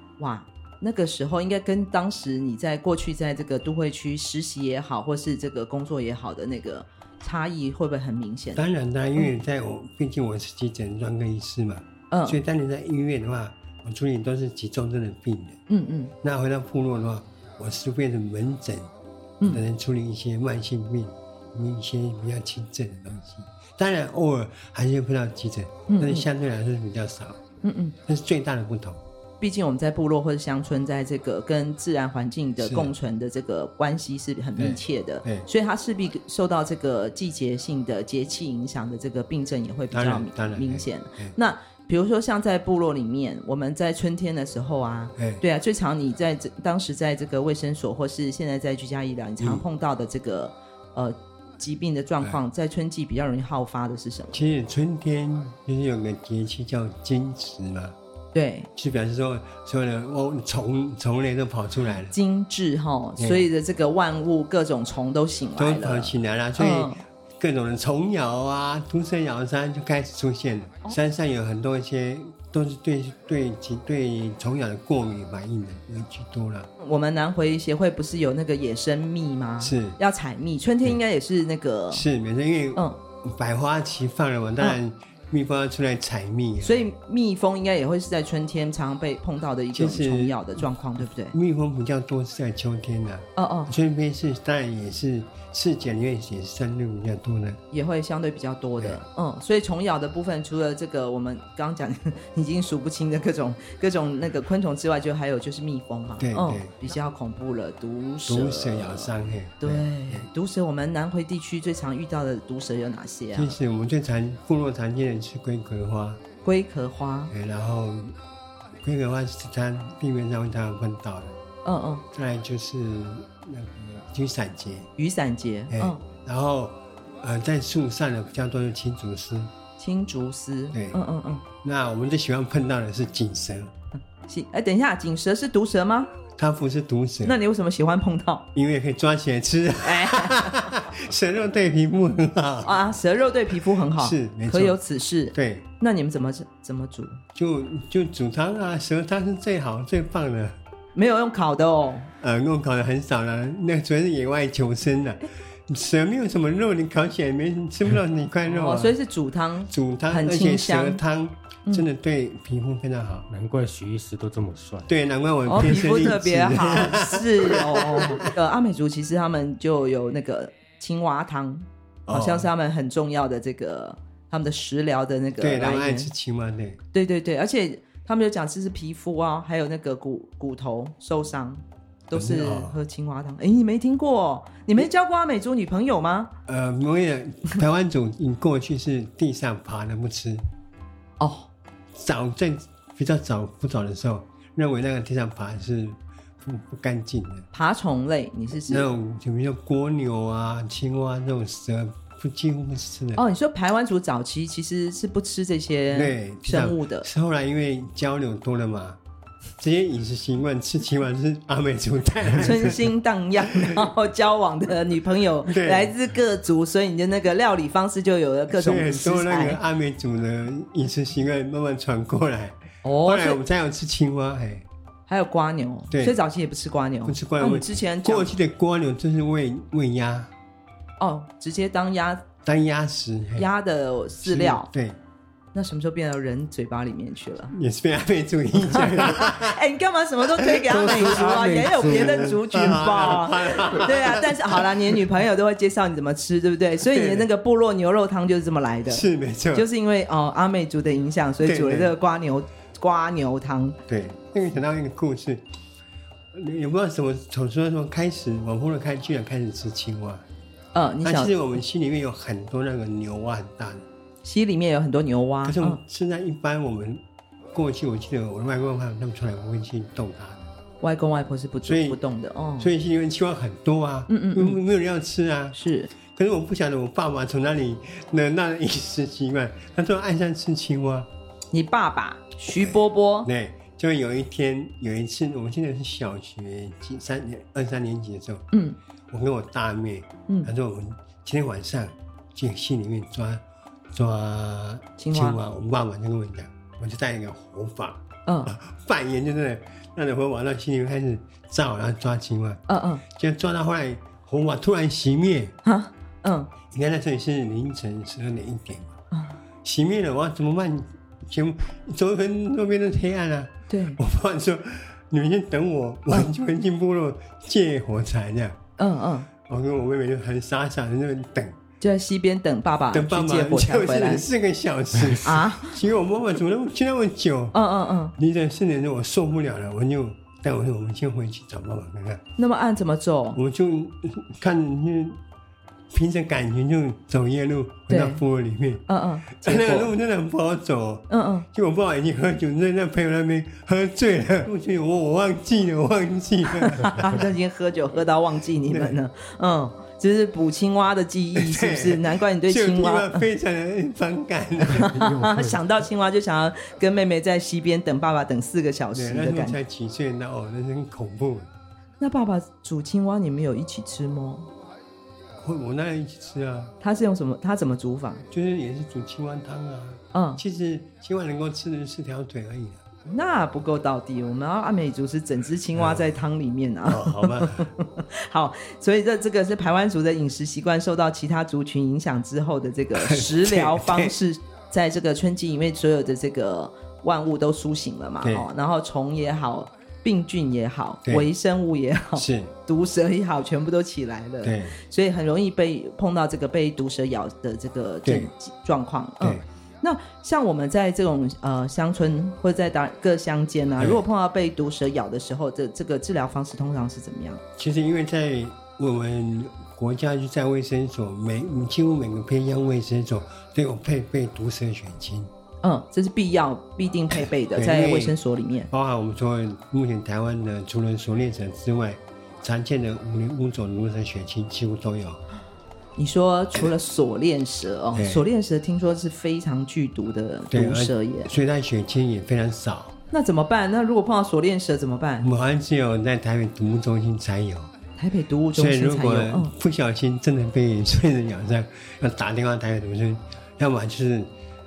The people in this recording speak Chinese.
哇。那个时候应该跟当时你在过去在这个都会区实习也好，或是这个工作也好的那个差异会不会很明显？当然，当然，因为在我毕竟我是急诊专科医师嘛，嗯所以当你在医院的话，我处理都是急重症的病人。嗯嗯，那回到部落的话，我是变成门诊，嗯可能处理一些慢性病，一些比较轻症的东西。当然，偶尔还是会碰到急诊，嗯但是相对来说是比较少。嗯嗯，这是最大的不同。毕竟我们在部落或者乡村，在这个跟自然环境的共存的这个关系是很密切的对对，所以它势必受到这个季节性的节气影响的这个病症也会比当较然明当然明显哎哎。那比如说像在部落里面，我们在春天的时候啊哎，对啊，最常你在这当时在这个卫生所或是现在在居家医疗，你常碰到的这个嗯呃疾病的状况，在春季比较容易好发的是什么？其实春天就是有个节气叫惊蛰嘛，对，就表示说所有的哦虫虫类都跑出来了，精致哈，所以的这个万物各种虫都醒都来跑了。起来了，所以嗯各种的虫咬啊、毒蛇咬山就开始出现了。山上有很多一些都是对对其对虫咬的过敏反应的有居多了，我们南回协会不是有那个野生蜜吗？是要采蜜，春天应该也是那个是没错，因为嗯，百花齐放了嘛，当然蜜蜂要出来采蜜、啊。所以蜜蜂应该也会是在春天常常被碰到的一种其实虫咬的状况，对不对？蜜蜂比较多是在秋天的、哦哦，春天是当然也是赤脚里面也是山路比较多的，也会相对比较多的对，嗯，所以虫咬的部分，除了这个我们刚刚讲 已经数不清的各种各种那个昆虫之外，就还有就是蜜蜂嘛，对嗯对，比较恐怖了，毒蛇，毒蛇咬伤害。对，毒蛇，我们南回地区最常遇到的毒蛇有哪些啊其？实我们最常部落常见的是龟壳花，龟壳花，对然后龟壳花是它地面上它分到的，嗯嗯，再来就是那个雨伞节，雨伞节，哎、嗯，然后呃在树上的比较多的青竹丝，青竹丝，对嗯嗯嗯，那我们最喜欢碰到的是锦蛇，行，哎，等一下，锦蛇是毒蛇吗？它不是毒蛇，那你为什么喜欢碰到？因为可以抓起来吃，哎 蛇肉对皮肤很好。啊，蛇肉对皮肤很好，是没错可有此事。对，那你们怎么怎么煮？就就煮汤啊，蛇汤是最好最棒的。没有用烤的哦。呃，弄烤的很少了，那主要是野外求生的，蛇没有什么肉，你烤起来没吃不到哪块肉啊。哦，所以是煮汤。煮汤，很而且清香嗯蛇汤真的对皮肤非常好。难怪许医师都这么帅。对，难怪我哦，天皮生肤丽特质别。好，是哦。呃，阿美族其实他们就有那个青蛙汤，哦好像是他们很重要的这个他们的食疗的那个对，他们来爱源吃青蛙，对，对对对，而且他们有讲，就是皮肤啊，还有那个骨骨头受伤，都是真的哦喝青蛙汤。哎，你没听过哦？你没交过阿美族女朋友吗？呃，我也台湾种，你过去是地上爬的不吃，哦，早在比较早不早的时候，认为那个地上爬是不不干净的，爬虫类，你是指那？种比如说蜗牛啊、青蛙那种蛇，不几乎不吃的。哦，你说排湾族早期其实是不吃这些对，生物的，是后来因为交流多了嘛，这些饮食习惯吃起码是阿美族带来的。 春心荡漾，然后交往的女朋友 对来自各族，所以你的那个料理方式就有了各种所以很多食那个材。阿美族的饮食习惯慢慢传过来，后哦，来所我以们才有吃青蛙，哎，还有瓜牛，所对以早期也不吃瓜牛，不吃瓜哦牛你之前讲过去的蜗牛就是喂喂鸭，哦，直接当鸭当鸭食，嘿鸭的饲料是，对，那什么时候变到人嘴巴里面去 了？也是被阿美族影响的。哎、你干嘛什么都推给阿美族啊？也 有别的族群吧？对啊，但是好啦，你的女朋友都会介绍你怎么吃，对不对？所以你的那个部落牛肉汤就是这么来的，是没 错，就是因为哦、阿美族的影响，所以对煮了对这个瓜牛瓜牛汤。对，那个想到一个故事，也不知道什么从什么时候开始，网红的开居然开始吃青蛙。呃，你那想啊其实我们心里面有很多那个牛蛙很大的，溪里面有很多牛蛙，可是我们嗯，现在一般我们过去，我记得我的外公他们他们出来不会去动它的，外公外婆是不煮所以不动的哦，所以心里面青蛙很多啊，嗯嗯，没有人要吃啊。是可是我不晓得我爸爸从哪里的那饮食习惯，他说爱上吃青蛙，你爸爸徐波波，对。就有一天，有一次，我们记得是小学几三年、二三年级的时候，嗯我跟我大妹，嗯她说我们今天晚上去溪里面抓抓青蛙我爸爸就跟我讲，我就带一个火 把，嗯扮演就是那个火把到溪里面开始照，然后抓青蛙，嗯嗯结果抓到后来火把突然熄灭，哈嗯你看那时候也是凌晨十二点一点嘛，嗯，熄灭了，我要怎么办？全部周边周边都黑暗了、啊，对，我爸爸说你们先等我，我就回进部落借火柴这样。嗯嗯，我跟我妹妹就很傻傻的在那边等，就在溪边等爸爸等爸去爸借火柴就回来！是四个小时啊。结果我妈妈怎么那么去那么久？嗯嗯嗯，凌晨四点钟我受不了了，我就但我说我们先回去找爸爸看看，那么暗怎么走？我就看就凭着感觉就走夜路回到对部落里面，嗯嗯但那个路真的很不好走。嗯嗯，就我爸爸已经喝酒，在那朋友那边喝醉了，我去我我忘记了，我忘记了。 哈哈，都已经喝酒喝到忘记你们了。嗯，就是捕青蛙的记忆，是不是？难怪你对就青蛙，因为非常的反感 啊想到青蛙就想要跟妹妹在溪边等爸爸等四个小对，时那的时候感觉。才几岁，那哦，那真恐怖。那爸爸煮青蛙，你们有一起吃吗？我我那一起吃啊，他是用什么？他怎么煮法？就是也是煮青蛙汤啊。嗯，其实青蛙能够吃的是条腿而已啊。那不够到底。我们要阿美族是整只青蛙在汤里面啊。 哦，好吧，好，所以这这个是排湾族的饮食习惯受到其他族群影响之后的 这个食疗方式，在这个春季因为所有的这个万物都苏醒了嘛，对哦，然后虫也好，病菌也好，对微生物也好， 是，毒蛇也好，全部都起来了，，对所以很容易被碰到这个被毒蛇咬的这个症对状况，嗯对。，那像我们在这种呃乡村或者在打各乡间啊，对如果碰到被毒蛇咬的时候，这这个治疗方式通常是怎么样？其实因为在我们国家就在卫生所，每几乎每个偏乡卫生所都有配备毒蛇血清，嗯，这是必要、必定配备的，对在因为卫生所里面。包含我们说目前台湾的除了狩猎者之外，常见的五零五种毒蛇血清几乎都有。你说除了锁链蛇哦，对锁链蛇听说是非常剧毒的对毒蛇耶，所以它血清也非常少。那怎么办？那如果碰到锁链蛇怎么办我？们好像只有在台北毒物中心才有，台北毒物中所以心如才有。果嗯，不小心真的被顺着咬上，要打电话台北毒物中心，要么就是